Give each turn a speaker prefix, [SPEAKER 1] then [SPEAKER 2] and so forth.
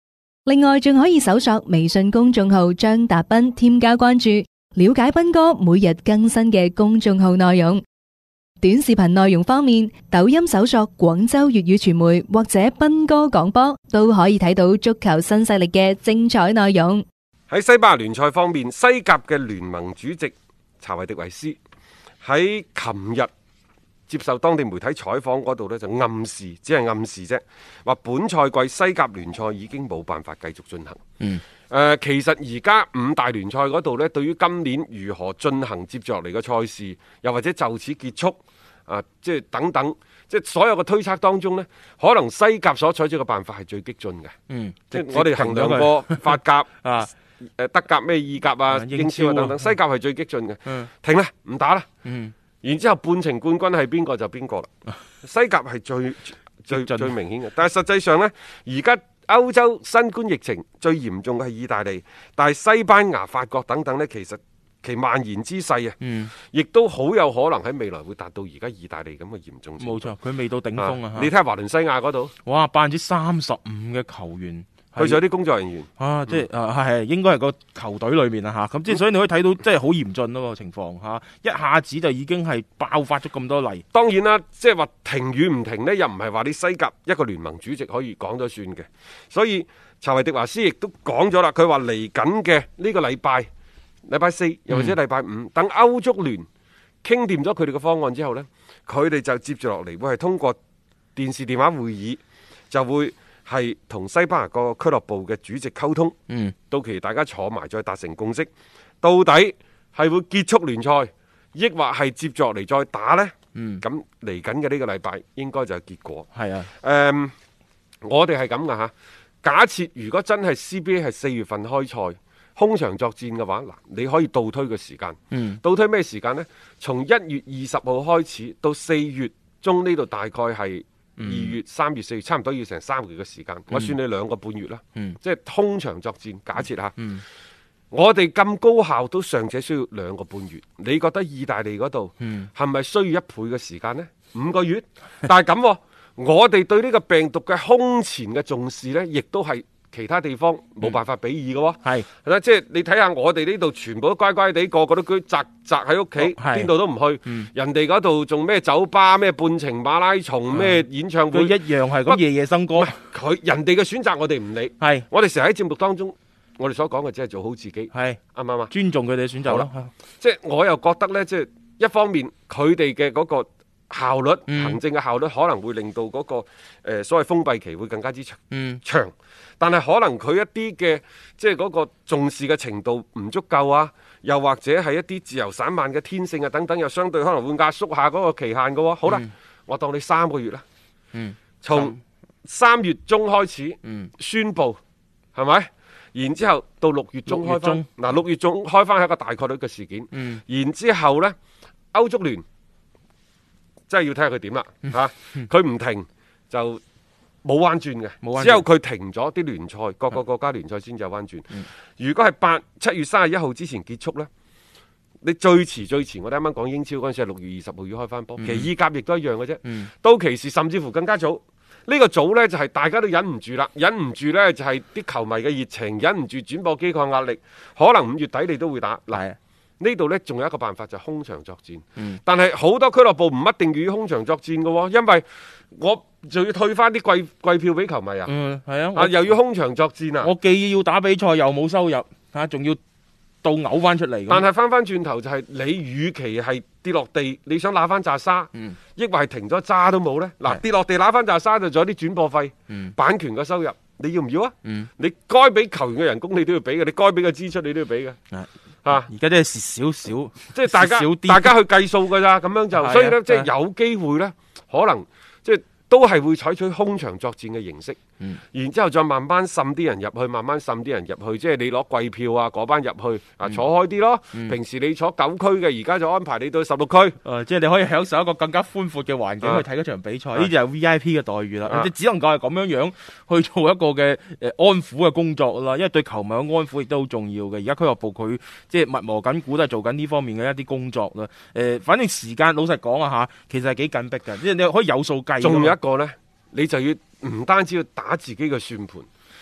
[SPEAKER 1] 另外，仲可以搜索微信公眾號張達斌，添加關注，了解斌哥每日更新嘅公眾號內容。短視頻內容方面，抖音搜索廣州粵語傳媒或者斌哥廣播，都可以睇到足球新勢力嘅精彩內容。
[SPEAKER 2] 喺西班牙聯賽方面，西甲嘅聯盟主席查維迪維斯喺琴日接受當地媒體採訪嗰度呢，就暗示，只係暗示啫，話本賽季西甲聯賽已經冇辦法繼續進行。
[SPEAKER 3] 嗯
[SPEAKER 2] 誒、其實而家五大聯賽嗰度呢，對於今年如何進行接住落嚟嘅賽事，又或者就此結束啊，即係等等，即係所有嘅推測當中呢，可能西甲所採取嘅辦法係最激進嘅。
[SPEAKER 3] 嗯，
[SPEAKER 2] 即係
[SPEAKER 3] 直
[SPEAKER 2] 我哋
[SPEAKER 3] 直停
[SPEAKER 2] 衡
[SPEAKER 3] 咗
[SPEAKER 2] 量
[SPEAKER 3] 佢
[SPEAKER 2] 過法甲
[SPEAKER 3] 啊，
[SPEAKER 2] 誒呃德甲咩意甲啊、
[SPEAKER 3] 啊英
[SPEAKER 2] 英超啊
[SPEAKER 3] 超啊
[SPEAKER 2] 等等，西甲係最激進嘅。
[SPEAKER 3] 嗯
[SPEAKER 2] 停啦，唔打啦。
[SPEAKER 3] 嗯
[SPEAKER 2] 然之後半程冠軍係邊個就邊個啦。西甲係最最
[SPEAKER 3] 激進
[SPEAKER 2] 最明顯嘅，但係實際上呢，而家歐洲新冠疫情最嚴重嘅係意大利，但係西班牙、法國等等呢，其實其蔓延之勢啊，
[SPEAKER 3] 嗯，
[SPEAKER 2] 亦都好有可能喺未來會達到而家意大利咁嘅嚴重程度
[SPEAKER 3] 冇錯，佢未到頂峰啊
[SPEAKER 2] 你睇
[SPEAKER 3] 嚇！
[SPEAKER 2] 下華倫西亞嗰度，
[SPEAKER 3] 哇，百分之三十五嘅球員
[SPEAKER 2] 佢
[SPEAKER 3] 係
[SPEAKER 2] 仲有啲工作人員。
[SPEAKER 3] 啊，即係
[SPEAKER 2] 嗯
[SPEAKER 3] 啊，係應該係個球隊裏面啊嚇，咁即係所以你可以睇到，即係好嚴峻咯個情況嚇，一下子就已經係爆發咗咁多例，
[SPEAKER 2] 當然啦，即係話停與唔停呢，又唔係話你西甲一個聯盟主席可以講咗算嘅。所以查維迪華斯亦都講咗啦，佢話嚟緊嘅呢個禮拜，禮拜四又或者禮拜五，等歐足聯傾掂咗佢哋嘅方案之後呢，佢哋就接住落嚟會係通過電視電話會議，就會係同西班牙個俱樂部嘅主席溝通。
[SPEAKER 3] 嗯，
[SPEAKER 2] 到期大家坐埋再達成共識，到底係會結束聯賽，抑或係接落嚟再打呢？
[SPEAKER 3] 嗯
[SPEAKER 2] 咁嚟緊嘅呢個禮拜應該就係結果。
[SPEAKER 3] 係啊，
[SPEAKER 2] 誒、我哋係咁嘅嚇。假設如果真係 CBA 係四月份開賽，空場作戰嘅話，嗱，你可以倒推嘅時間。
[SPEAKER 3] 嗯
[SPEAKER 2] 倒推咩時間呢？從一月二十號開始到四月中呢度，大概係二
[SPEAKER 3] 嗯
[SPEAKER 2] 月、三月、四月，差唔多要成三個月嘅時間。我算你兩個半月啦，
[SPEAKER 3] 嗯
[SPEAKER 2] 即係空場作戰。假設嚇，
[SPEAKER 3] 嗯
[SPEAKER 2] 我哋咁高效都尚且需要兩個半月。你覺得意大利嗰度
[SPEAKER 3] 嗯
[SPEAKER 2] 係咪需要一倍嘅時間呢？五個月， 但係咁喎，我哋對呢個病毒嘅空前嘅重視呢，亦都係其他地方
[SPEAKER 3] 嗯
[SPEAKER 2] 冇辦法比擬嘅喎。
[SPEAKER 3] 係
[SPEAKER 2] 係啦，即係你睇下我哋呢度全部都乖乖地，個個都居宅宅喺屋企，
[SPEAKER 3] 哦係
[SPEAKER 2] 邊度都唔去。人哋嗰度仲咩酒吧、咩半程馬拉松、咩演唱
[SPEAKER 3] 嗯佢
[SPEAKER 2] 會，
[SPEAKER 3] 一樣係咁夜夜笙歌，
[SPEAKER 2] 佢人哋嘅選擇我哋唔理。
[SPEAKER 3] 係
[SPEAKER 2] 我哋成日喺節目當中，我哋所講嘅只係做好自己，啱
[SPEAKER 3] 係
[SPEAKER 2] 唔啱啊？
[SPEAKER 3] 尊重佢哋嘅選擇咯，
[SPEAKER 2] 即係我又覺得呢，即係一方面佢哋嘅嗰個效率、
[SPEAKER 3] 嗯
[SPEAKER 2] 行政嘅效率，可能會令到嗰、個、呃、所謂封閉期會更加之長。
[SPEAKER 3] 嗯
[SPEAKER 2] 長，但係可能佢一啲嘅即係嗰個重視嘅程度唔足夠啊，又或者係一啲自由散漫嘅天性啊等等，又相對可能會壓縮下嗰個期限嘅喎、好啦，我當你三個月啦，
[SPEAKER 3] 嗯，
[SPEAKER 2] 從三月中開始，
[SPEAKER 3] 嗯
[SPEAKER 2] 宣布係咪？然之後到六月中
[SPEAKER 3] 六月
[SPEAKER 2] 開翻
[SPEAKER 3] 中，
[SPEAKER 2] 嗱六月中開翻係一個大概率嘅事件。
[SPEAKER 3] 嗯
[SPEAKER 2] 然之後呢，歐足聯真係要睇下佢點啦
[SPEAKER 3] 嗯
[SPEAKER 2] 嚇，佢唔、停就冇彎轉
[SPEAKER 3] 冇彎
[SPEAKER 2] 嘅，
[SPEAKER 3] 轉嗯
[SPEAKER 2] 只有佢停咗啲聯賽，各個國家聯賽先至有彎轉。如果係八七月三十一號之前結束呢，你最遲最遲，我哋啱啱講英超嗰陣時係六月二十號要開翻波，其實意甲亦都一樣嘅啫。
[SPEAKER 3] 嗯
[SPEAKER 2] 到期時甚至乎更加早。呢個早呢，就係、大家都忍唔住啦，忍唔住呢，就係、啲球迷嘅熱情，忍唔住轉播機構壓力，可能五月底你都會打。嗱
[SPEAKER 3] 係，
[SPEAKER 2] 呢度呢，仲有一個辦法就係、空場作戰。
[SPEAKER 3] 嗯
[SPEAKER 2] 但係好多俱樂部唔一定要空場作戰嘅喎、因為我就要退翻啲貴貴票俾球迷啊，
[SPEAKER 3] 嗯係啊，
[SPEAKER 2] 啊
[SPEAKER 3] 我
[SPEAKER 2] 又要空場作戰啊。
[SPEAKER 3] 我既要打比賽又冇收入嚇，仲要到嘔翻出嚟
[SPEAKER 2] 但
[SPEAKER 3] 咁，
[SPEAKER 2] 係翻翻轉頭就係、你，與其係跌落地，你想揦翻扎沙，
[SPEAKER 3] 嗯
[SPEAKER 2] 抑或係停咗渣都冇呢？嗱，
[SPEAKER 3] 係
[SPEAKER 2] 跌落地揦翻扎沙就仲有啲轉播費、
[SPEAKER 3] 嗯
[SPEAKER 2] 版權嘅收入，你要唔要啊？
[SPEAKER 3] 嗯
[SPEAKER 2] 你該俾球員嘅人工你都要俾嘅，你該俾嘅支出你都要俾嘅，
[SPEAKER 3] 係
[SPEAKER 2] 嚇、
[SPEAKER 3] 而家真係蝕少少，
[SPEAKER 2] 即係大家
[SPEAKER 3] 少啲
[SPEAKER 2] 大家去計數㗎咋，咁樣
[SPEAKER 3] 係
[SPEAKER 2] 就
[SPEAKER 3] 啊
[SPEAKER 2] 所以呢，即
[SPEAKER 3] 係啊
[SPEAKER 2] 係有機會呢，可能即係都係會採取空場作戰嘅形式。
[SPEAKER 3] 嗯
[SPEAKER 2] 然之後再慢慢滲啲人入去，慢慢滲啲人入去，即係你攞季票啊嗰班入去啊
[SPEAKER 3] 嗯
[SPEAKER 2] 坐開啲咯。平時你坐九區嘅，而家就安排你到十六區。
[SPEAKER 3] 誒，呃即係你可以享受一個更加寬闊嘅環境
[SPEAKER 2] 啊
[SPEAKER 3] 去睇嗰場比賽，呢就係 V I P 嘅待遇啦
[SPEAKER 2] 啊。
[SPEAKER 3] 你只能夠係咁樣樣去做一個嘅誒呃安撫嘅工作啦，因為對球迷嘅安撫亦都好重要嘅。而家俱樂部佢即係密磨緊鼓都係做緊呢方面嘅一啲工作啦。誒，反正時間老實講啊嚇，其實係幾緊迫嘅，即係啊你可以有數計㗎嘛。
[SPEAKER 2] 仲有一個呢，你就要唔單止要打自己嘅算盤，